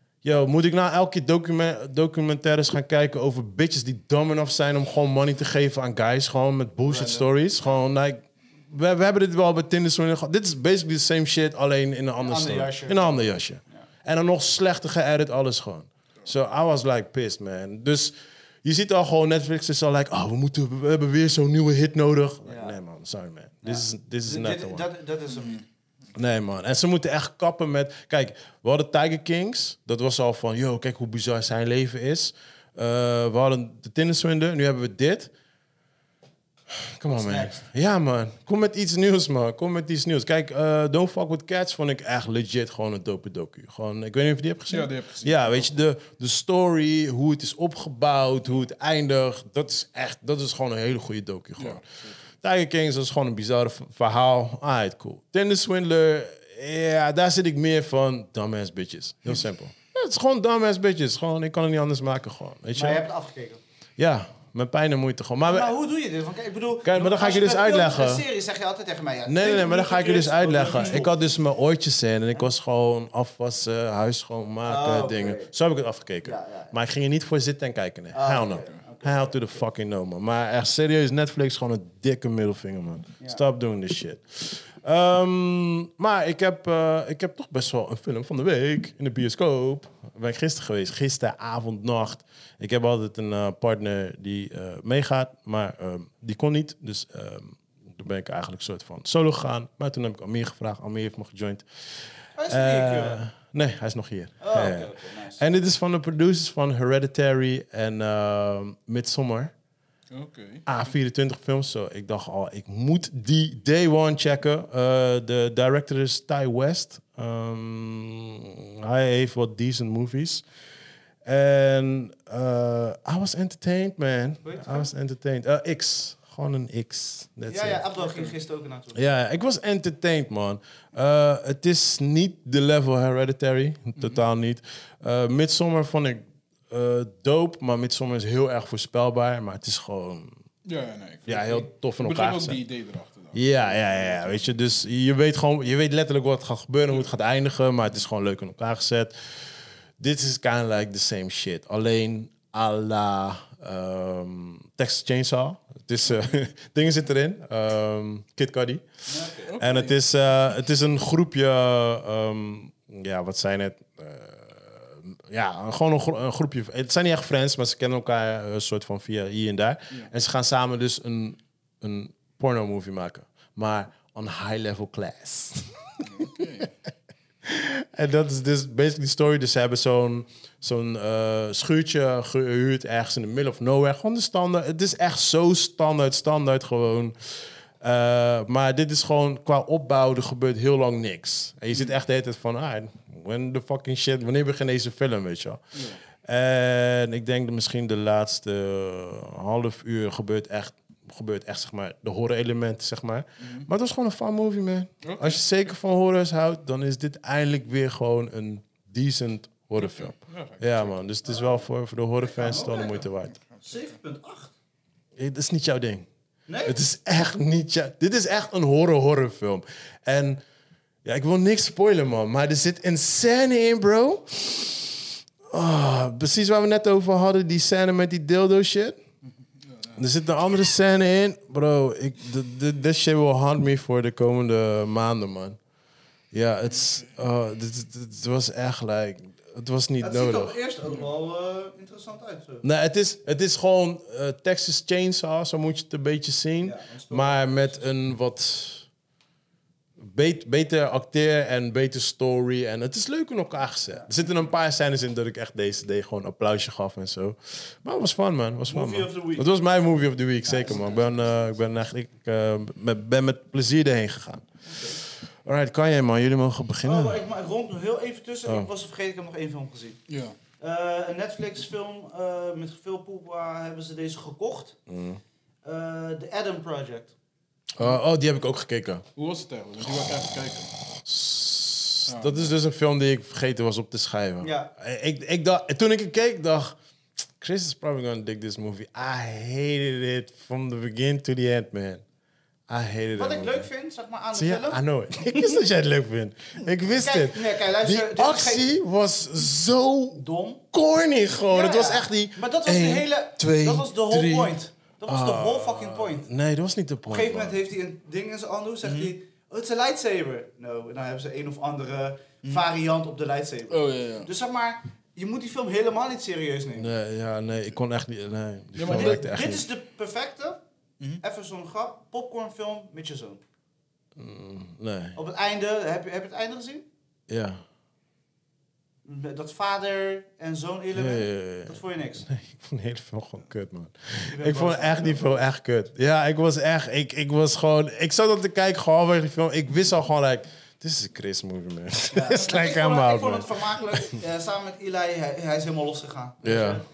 Yo, moet ik nou elke keer document, documentaires gaan kijken over bitches die dom enough zijn om gewoon money te geven aan guys? Gewoon met bullshit stories. Gewoon, like, we, we hebben dit wel bij Tinder. Swindler gehad. Dit is basically the same shit, alleen in een ander ander story. jasje. In een ander jasje. En dan nog slechter geëdit, alles gewoon. So I was like pissed, man. Dus je ziet al gewoon, Netflix is al like, oh, we, moeten, we hebben weer zo'n nieuwe hit nodig. Like, Ja. Nee man, sorry man. This is, this is not Dit- the one. dat, dat is hem niet. Nee, man. En ze moeten echt kappen met... Kijk, we hadden Tiger Kings. Dat was al van, yo, kijk hoe bizar zijn leven is. Eh, we hadden de Tinderswinder. Nu hebben we dit. Kom on, man. next? Ja, man. Kom met iets nieuws, man. Kom met iets nieuws. Kijk, eh, Don't Fuck With Cats vond ik echt legit gewoon een dope docu. Gewoon, ik weet niet of je die hebt gezien. Ja, die heb ik gezien. Ja, weet je, de, de story, hoe het is opgebouwd, hoe het eindigt. Dat is echt, dat is gewoon een hele goede docu. Gewoon. Tiger Kings, dat is gewoon een bizarre v- verhaal. Alright, cool. Tinder Swindler, ja, daar zit ik meer van dumbass bitches. Heel simpel. Ja, het is gewoon dumbass bitches. Gewoon, ik kan het niet anders maken gewoon. Weet je? Maar je hebt Nou, het afgekeken. Ja, met pijn en moeite gewoon. Maar, we- Maar hoe doe je dit? Want kijk, ik bedoel, Kijk, maar dan ga als ik je bij dus films uitleggen. En series zeg je altijd tegen mij. Ja, Nee, nee, nee, maar dan ga ik je dus uitleggen. Ik kan had dus mijn oortjes in en ik was gewoon afwassen, huis schoonmaken, Ah, oké. dingen. Zo heb ik het afgekeken. Ja, ja, ja. Maar ik ging er niet voor zitten en kijken. Nee. Ah, Hell oké, no. oké, Hell to the fucking no, man. Maar echt serieus, Netflix gewoon een dikke middelvinger, man. Ja. Stop doing this shit. Ehm, maar ik heb, eh, ik heb toch best wel een film van de week in de bioscoop. Daar ben ik gisteren geweest. Gisteravond, nacht. Ik heb altijd een eh, partner die eh, meegaat, maar ehm, die kon niet. Dus ehm toen ben ik eigenlijk soort van solo gegaan. Maar toen heb ik Amir gevraagd. Amir heeft me gejoind. Eh, nee, hij is nog hier. Oh, Ja, ja. oké, oké, nice. En dit is van de producers van Hereditary en ehm Midsommar. Oké. A24 films. Zo, ik dacht al, ik moet die day one checken. Eh, de director is Ty West. Ehm, hij heeft wat decent movies. En eh, I was entertained, man. Hoe heet het? I was entertained. Eh, X. Gewoon een X. That's Ja, ja, it. Abdel ging gisteren ook er naartoe. eh, Ja, ik was entertained, man. Eh, het is niet de level Hereditary. Totaal niet. Eh Midsommar vond ik eh dope, maar Midsommar is heel erg voorspelbaar. Maar het is gewoon Ja, ja, nee. Ik ja, heel tof in Ik begrijp elkaar ook gezet. die idee erachter dan. Ja, ja, ja, ja, weet je. Dus je weet gewoon, je weet letterlijk wat gaat gebeuren, hoe het gaat eindigen, maar het is gewoon leuk in elkaar gezet. Dit is kind of like the same shit. Alleen à la ehm Texas Chainsaw. Het is, eh, dingen zitten erin. Ehm Kid Cudi. Oké. En het is, eh, het is een groepje, ehm, ja, wat zijn het? Eh, ja, gewoon een, gro- een groepje. Het zijn niet echt friends, maar ze kennen elkaar eh, een soort van via hier en daar. En ze gaan samen dus een, een porno-movie maken. Maar on high level class. Oké. En dat is dus basically de story. Dus ze hebben zo'n zo'n eh, schuurtje gehuurd ergens in de middle of nowhere. Gewoon de standaard. Het is echt zo standaard, standaard gewoon. Eh, maar dit is gewoon qua opbouw, er gebeurt heel lang niks. En je zit echt de hele tijd van, ah, when the fucking shit, wanneer begint deze film, weet je wel? En ik denk dat misschien de laatste half uur gebeurt echt, gebeurt echt zeg maar, de horror-elementen, zeg maar. Maar het was gewoon een fun movie, man. Mhm. Oké. Als je zeker van horrors houdt, dan is dit eindelijk weer gewoon een decent horrorfilm. Ja, ga ik Ja, man. Dus het is wel voor, voor de horrorfans dan de moeite waard. 7,8? Het is niet jouw ding. Nee? Het is echt niet. Ja, dit is echt een horror-horrorfilm. En ja, ik wil niks spoilen, man. Maar er zit een scène in, bro. Ah, precies waar we net over hadden, die scène met die dildo shit. Er zit een andere scène in. Bro, ik, d- d- this shit will haunt me voor de komende maanden, man. Ja, het is- ah, dit- dit- dit was echt, like... Het was niet Het ziet nodig. er eerst ook wel eh, interessant uit. zo. Nou, het is, het is gewoon eh, Texas Chainsaw, zo moet je het een beetje zien. Ja, een story. maar met een wat bet- beter acteer en beter story. En het is leuk in elkaar gezet. Er zitten een paar scènes in dat ik echt deze deed gewoon een applausje gaf en zo. Maar het was fun, man. Het was fun, Movie man. of the week. Het was mijn movie of the week, zeker, man. Ik ben, eh, ik ben, echt, ik, eh, ben- ben met plezier erheen gegaan. Alright, kan jij, man. Jullie mogen beginnen. Oh, maar ik ma- rond nog heel even tussen. Oh. Ik was vergeten, ik heb nog één film gezien. Ja. Eh, een Netflix-film eh, met veel poepa hebben ze deze gekocht. Mm. Eh, The Adam Project. Eh, oh, die heb ik ook gekeken. Hoe was het eigenlijk? Want die wil ik even kijken. S- Dat is dus een film die ik vergeten was op te schrijven. Eh, Ja. Ik, ik dacht, toen ik het keek, dacht Chris is probably gonna dig this movie. I hated it from the begin to the end, man. I hated it. Wat ik leuk vind, zeg maar, aan de Zie je? film... I know it. ik wist dat jij het leuk vindt. Ik wist Kijk, het. nee, kijk, luister, dit die is actie was zo Dom. corny gewoon. Ja, het was ja. echt die... Maar dat was één, de hele... twee, dat was de whole drie. Ah. Oh point. Dat was de whole fucking point. Op Nee, dat was niet de point. een gegeven moment man. heeft hij een ding in zijn handen. Mhm. Zegt hij, oh, het is een lightsaber. Nou, en dan hebben ze een of andere Mhm. variant op de lightsaber. Eh. Oh, ja, ja. Dus zeg maar, je moet die film helemaal niet serieus nemen. Nee, ja, nee, ik kon echt niet... Nee, die Ja, maar film dit- werkte Dit echt niet. is de perfecte, even zo'n grap, popcornfilm met je zoon. Mm, nee. Op het einde, heb je, heb je het einde gezien? Ja. Dat vader en zoon Ja, ja, element, ja, ja. dat vond je niks. Nee, ik vond heel veel gewoon kut, man. bent Ik vond boos. echt die film echt kut. Ja, ik was echt... Ik, ik was gewoon... Ik zat aan te kijken, gewoon weg die film. Ik wist al gewoon, like... Dit is een Chris movie, man. Het Ja, is like maar ik vond het- helemaal Ik vond man. het vermakelijk. Eh, samen met Eli, hij, hij is helemaal losgegaan. Ja.